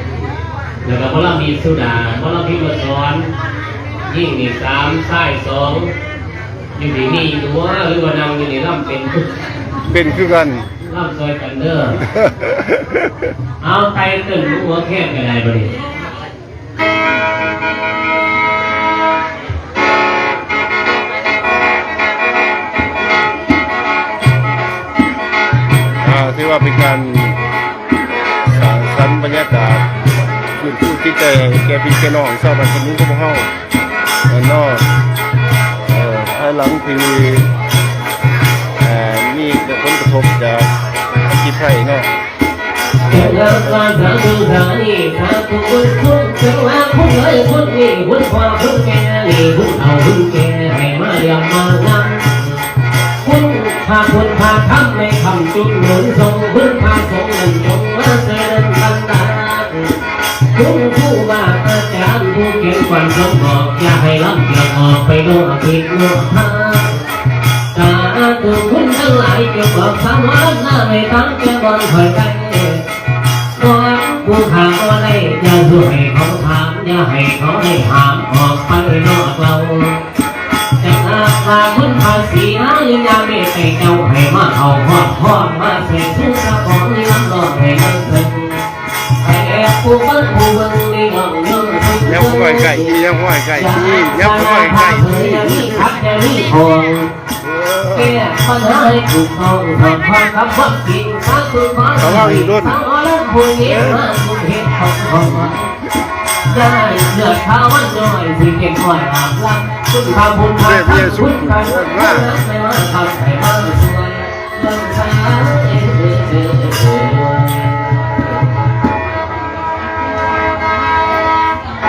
แล้วก็หมอลำมีสุดาหมอลำพิมพ์สอนยิ่งนี่สามไส้สองอยู่ที่นี่ดูว่าหรือว่านางอยู่นี่ลำเป็นเป็นคือกันลำซอยกันเด้อเอาไตเตึ้งหัวแคบกันได้บ่ดิ ถือว่าเป็นการสร้างสรรค์บรรยากาศคืนฟูจิตใจให้แกพี่แกน้องชาวบ้านคนนี้ก็บ่เฮาแน่นอนเอ่อภายหลังที่เอ่อมีผลกระทบจากอัคคีภัยเนาะเกิดแล้วก็ทางดูทางนี้ทางทุกคนคุณถึงว่าคุณเลยคุณนี่คุณความคุณแก่นี่คุณเอาคุณแก่ให้มาเรียมมานั่ง คุณพาคุณพาทำในคำจุดหนุนทรงคุณพาทรงหนึ่งจงมาเสด็จตันดาคุณผู้ว่าอาจารย์ผู้เก่งกว่าสมบอกอย่าให้ล้ำเกี่ยวออกไปโน่นผิดโน่นทาตาตุคุณทั้งหลายจงบอกคำว่าหน้าไม่ตั้งแก่บนคอยกันก่อนผู้ถามอะไรอย่าดูให้เขาถามอย่าให้เขาได้ถามออกไปนอกเราจะหากว่าคุณภาษีนะยังยัง ใช่เจ้าให้มาเอาหอดหอดมาเสียทุกข์ของนี่ลำลองให้มันถึงให้แอบผู้เบิ้งผู้เบิ้งนี่น้องเนื้อยังห้อยไก่อียังห้อยไก่อียังห้อยไก่อีครับจะรีบพงแก้ปัญหาให้ถูกต้องทำความกับความจริงถ้าคุณมาทางอารมณ์ผู้นี้มาทุกเหตุของของได้เลือดเท้าวันน้อยสิเก็บหอยอาบลังคุณพาบุญพาทำคุณพาบุญพาไม่มาทำให้มา